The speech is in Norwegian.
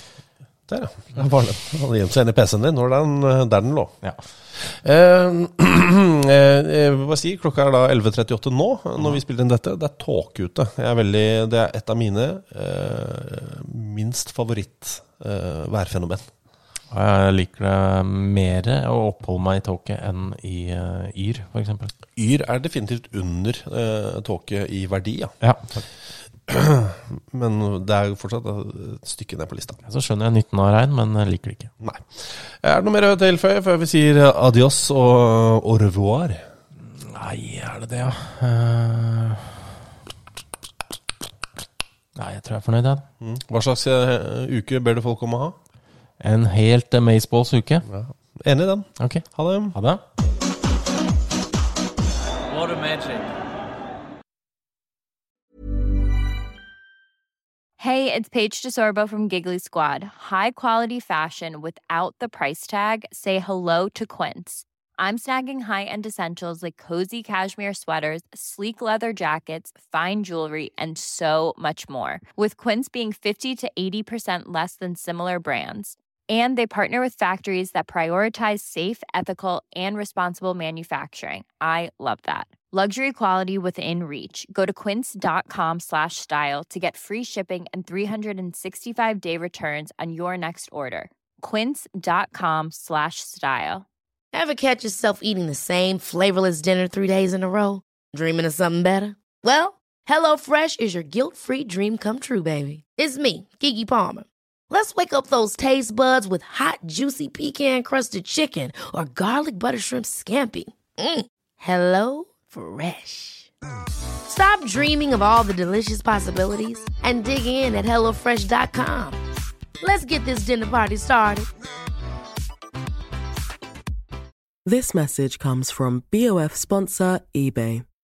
Der, ja. Der var den. Han hadde gjemt seg inn i PC-en din når den, der den lå. Ja. Eh, eh, jeg vil bare si, klokka er da 11.38 nå, når vi spiller inn dette. Det er tåke ute. Jeg er veldig, det er et av mine eh, minst favoritt eh, værfenomen. Og Jeg liker det mer å oppholde meg i tåke enn i uh, yr, f.eks. Yr er definitivt under eh, tåke i verdi, ja. Ja, takk. Men det er jo fortsatt et stykke ned på lista. Så skjønner jeg nytten av regn, men jeg liker det ikke. Nei. Er det noe mer å tilføye før vi sier adios og au revoir? Nei, er det det, ja? Eh, Nei, jeg tror jeg er fornøyd, jeg. Hva slags eh, uke ber du folk om å ha? En helt eh, Mazeballs uke. Enig i den. Ok, Ha det. ha det. What a magic. Hey, it's Paige DeSorbo from Giggly Squad. High quality fashion without the price tag. Say hello to Quince. I'm snagging high-end essentials like cozy cashmere sweaters, sleek leather jackets, fine jewelry, and so much more. With Quince being 50 to 80% less than similar brands. And they partner with factories that prioritize safe, ethical, and responsible manufacturing. I love that. Luxury quality within reach. Go to quince.com slash style to get free shipping and 365 day returns on your next order. Quince.com slash style. Ever catch yourself eating the same flavorless dinner three days in a row? Dreaming of something better? Well, HelloFresh is your guilt free dream come true, baby. It's me, Gigi Palmer. Let's wake up those taste buds with hot, juicy pecan crusted chicken or garlic butter shrimp scampi. Mm. Hello Fresh. Stop dreaming of all the delicious possibilities and dig in at HelloFresh.com. Let's get this dinner party started. This message comes from BOF sponsor eBay.